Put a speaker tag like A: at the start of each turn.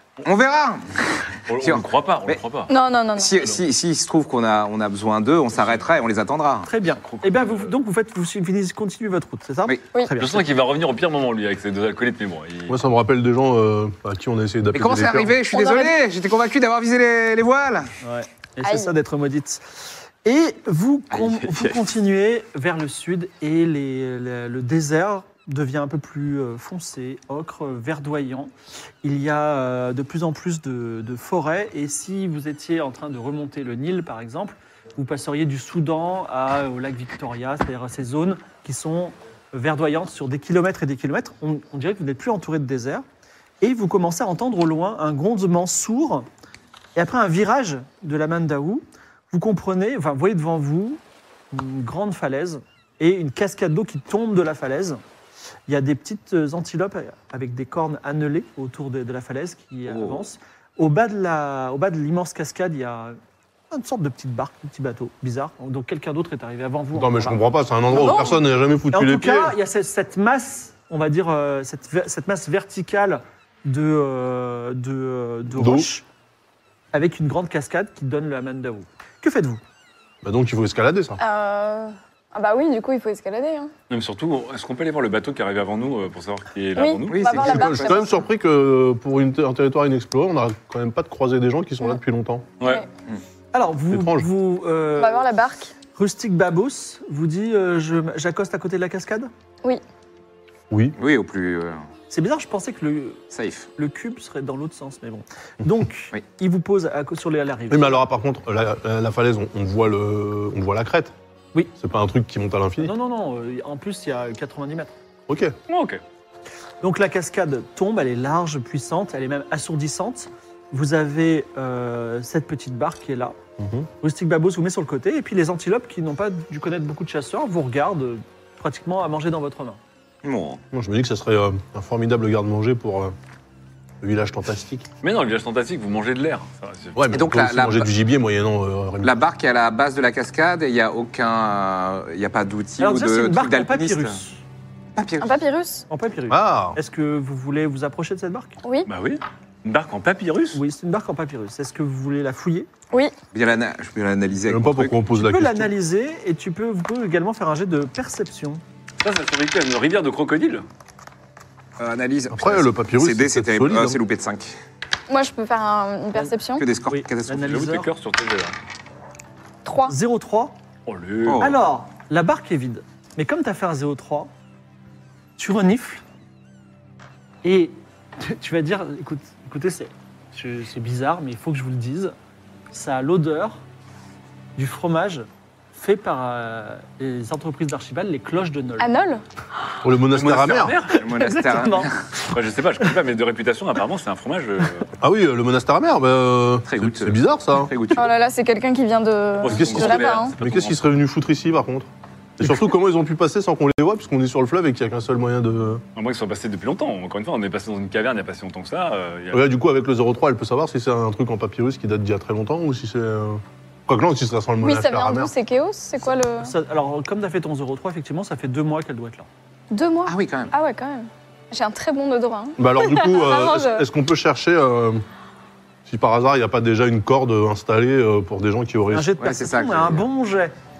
A: On verra
B: On
A: Sûr.
B: ne croit pas, on ne
A: Mais-
B: croit pas.
C: Non, non, non, non.
A: Si, si, si il se trouve qu'on a, on a besoin d'eux, on s'arrêtera et on les attendra.
D: Très bien. Eh bien, vous, donc vous faites, vous finissez- continuez votre route, c'est ça
A: Oui.
C: Oui.
D: Très bien.
B: Je sens qu'il va revenir au pire moment, lui, avec ses deux alcoolites, mais bon. il-
E: Moi, ça me rappelle des gens euh, à qui on a essayé
A: Mais
E: d'appeler.
A: comment c'est arrivé Je suis
C: On
A: désolé, j'étais convaincu d'avoir visé les, les voiles.
D: Ouais. Et c'est
C: Aïe.
D: ça d'être maudite. Et vous, con-
B: Aïe, aïe,
D: vous
B: aïe.
D: continuez vers le sud et les- le, le désert devient un peu plus euh, foncé, ocre, verdoyant. Il y a euh, de plus en plus de, de forêts et si vous étiez en train de remonter le Nil, par exemple, vous passeriez du Soudan à- au lac Victoria, c'est-à-dire à ces zones qui sont verdoyantes sur des kilomètres et des kilomètres. On, on dirait que vous n'êtes plus entouré de désert et vous commencez à entendre au loin un grondement sourd et après un virage de la Mandaou, vous comprenez, enfin, vous voyez devant vous une grande falaise et une cascade d'eau qui tombe de la falaise. Il y a des petites euh, antilopes avec des cornes annelées autour de, de la falaise qui
A: Oh.
D: avancent. Au bas de la- au bas de l'immense cascade, il y a une sorte de petite barque, un petit bateau bizarre. Donc quelqu'un d'autre est arrivé avant vous.
E: Non, mais je
D: Voilà.
E: comprends pas, c'est un
C: Ah
E: endroit
D: Non.
E: où personne n'a jamais
D: Et en
E: foutu les
D: tout
E: pieds.
D: cas, il y a cette, cette masse, on va dire, euh, cette, ver- cette masse verticale de, euh, de, euh, de
E: D'eau.
D: roches avec une grande cascade qui donne la Mandaou. Que faites-vous
E: Bah donc, il faut escalader ça.
C: Euh, Ah bah oui, du coup, il faut escalader. hein.
B: Non, mais surtout, est-ce qu'on peut aller voir le bateau qui arrive avant nous euh, pour savoir qui est là
C: Oui,
B: avant nous
A: Oui,
C: on va
A: c'est
C: voir
A: que-
C: la
E: Je
C: barque.
E: suis quand même surpris que pour une- un territoire inexploré, on n'a quand même pas de croiser des gens qui sont là depuis longtemps.
B: Ouais.
D: Alors, vous,
E: Étrange.
D: vous euh,
C: On va voir la barque.
D: Rustic Babos vous dit euh, je- j'accoste à côté de la cascade
E: Oui.
A: Oui, au plus euh,
D: C'est bizarre, je pensais que le,
A: safe.
D: le cube serait dans l'autre sens, mais bon. Donc,
A: Oui.
D: il vous pose à, sur les, la rive.
E: Oui, mais alors, par contre, la, euh, la- la falaise, on, on voit le, on voit la crête.
D: Oui.
E: C'est pas un truc qui monte à l'infini.
D: Non, non, non, euh, en plus, il y a 90 mètres.
E: Ok.
B: Oh, ok.
D: Donc la cascade tombe, elle est large, puissante, elle est même assourdissante. Vous avez euh, cette petite barque qui est là.
E: Mhm.
D: Rustic Babos vous met sur le côté, et puis les antilopes qui n'ont pas dû connaître beaucoup de chasseurs vous regardent euh, pratiquement à manger dans votre main.
A: Bon.
E: Moi, je me dis que ça serait euh, un formidable garde-manger pour euh, le village fantastique.
B: Mais non, le village fantastique, vous mangez de l'air. Ça va, c'est-
E: Ouais, mais
A: Et
E: donc, on
A: donc,
E: peut
A: la-
E: aussi
A: la-
E: manger du gibier moyennant euh, Rémi.
A: La barque est à la base de la cascade et il n'y a aucun. euh, Il n'y a pas d'outil
D: Alors
A: ou
D: déjà,
A: de
D: c'est une
A: truc
D: barque en
A: d'alpiniste.
D: papyrus.
A: Papyrus.
C: Un papyrus
D: En papyrus.
E: Ah
D: Est-ce que vous voulez vous approcher de cette barque
C: Oui.
B: Bah oui. Une barque en papyrus
D: Oui, c'est une barque en papyrus. Est-ce que vous voulez la fouiller
C: bah.
A: Bien l'ana- je peux l'analyser
E: Je sais
A: avec
E: même
A: mon
E: pas
A: truc.
E: pourquoi on pose
D: Tu
E: la
D: peux
E: question.
D: l'analyser et tu peux, vous pouvez également faire un jet de perception.
B: Ça, ça survécu à une rivière de crocodile.
A: Euh, analyse.
E: Après,
A: Putain,
E: le papyrus,
A: c'est dé, c'est
E: c'est
A: terrible.
E: solide,
A: Ah,
E: hein.
A: c'est loupé de 5.
C: Moi, je peux faire un- une perception.
A: Que des scores
D: Oui,
A: catastrophiques.
B: J'avoue, tes
D: l'analyse.
B: cœurs sur tes jeux, hein.
C: 3.
D: 0,3.
B: Oh, le...
A: Oh.
D: Alors, la barque est vide. Mais comme tu as fait un 0,3, tu renifles et tu- tu vas dire écoute, écoutez, c'est je- c'est bizarre, mais il faut que je vous le dise. Ça a l'odeur du fromage fait par euh, les entreprises d'Archibald, les cloches de Nol.
C: Anol
E: Pour le monastère amer.
A: Le monastère. hein.
D: Exactement.
B: Enfin, hein. je sais pas, je connais pas, mais de réputation, apparemment, c'est un fromage. euh,
E: Ah oui, le monastère amer. bah, euh,
A: Très
E: c'est
A: goûteux.
E: c'est bizarre ça.
A: Très goûteux.
C: Oh là là, c'est quelqu'un qui vient de,
B: Oh,
E: Mais qu'est-ce
B: ton
E: qui
C: de
E: se
B: goût,
C: là-bas.
B: hein.
C: hein.
B: C'est pas
E: Mais
B: ton
E: qu'est-ce qu'ils seraient venus foutre ici par contre Et surtout, comment ils ont pu passer sans qu'on les voit, puisqu'on est sur le fleuve et qu'il n'y a qu'un seul moyen de.
B: À moins qu'ils soient passés depuis longtemps. Encore une fois, on est passé dans une caverne il n'y a pas si longtemps que ça. euh, il y a-
E: Ouais, du coup, avec le 03, elle peut savoir si c'est un truc en papyrus qui date d'il y a très longtemps ou si c'est. euh, Quoi que non, si ça sent le
C: Oui,
E: monastère
C: ça vient
E: amer.
C: d'où C'est Chaos C'est quoi le.
D: Ça- alors, comme tu as fait ton 0,3, effectivement, ça fait deux mois qu'elle doit être là.
C: Deux mois
A: Ah oui, quand même.
C: Ah ouais, quand même. J'ai un très bon odorat. hein.
E: Bah alors, du coup, euh,
C: Vraiment,
E: est-ce
C: je-
E: est-ce qu'on peut chercher. euh, Si par hasard il n'y a pas déjà une corde installée euh, pour des gens qui auraient.
D: Un jet de
A: Ouais, c'est
D: perception,
A: ça que
D: mais un
A: j'allais
D: bon jet.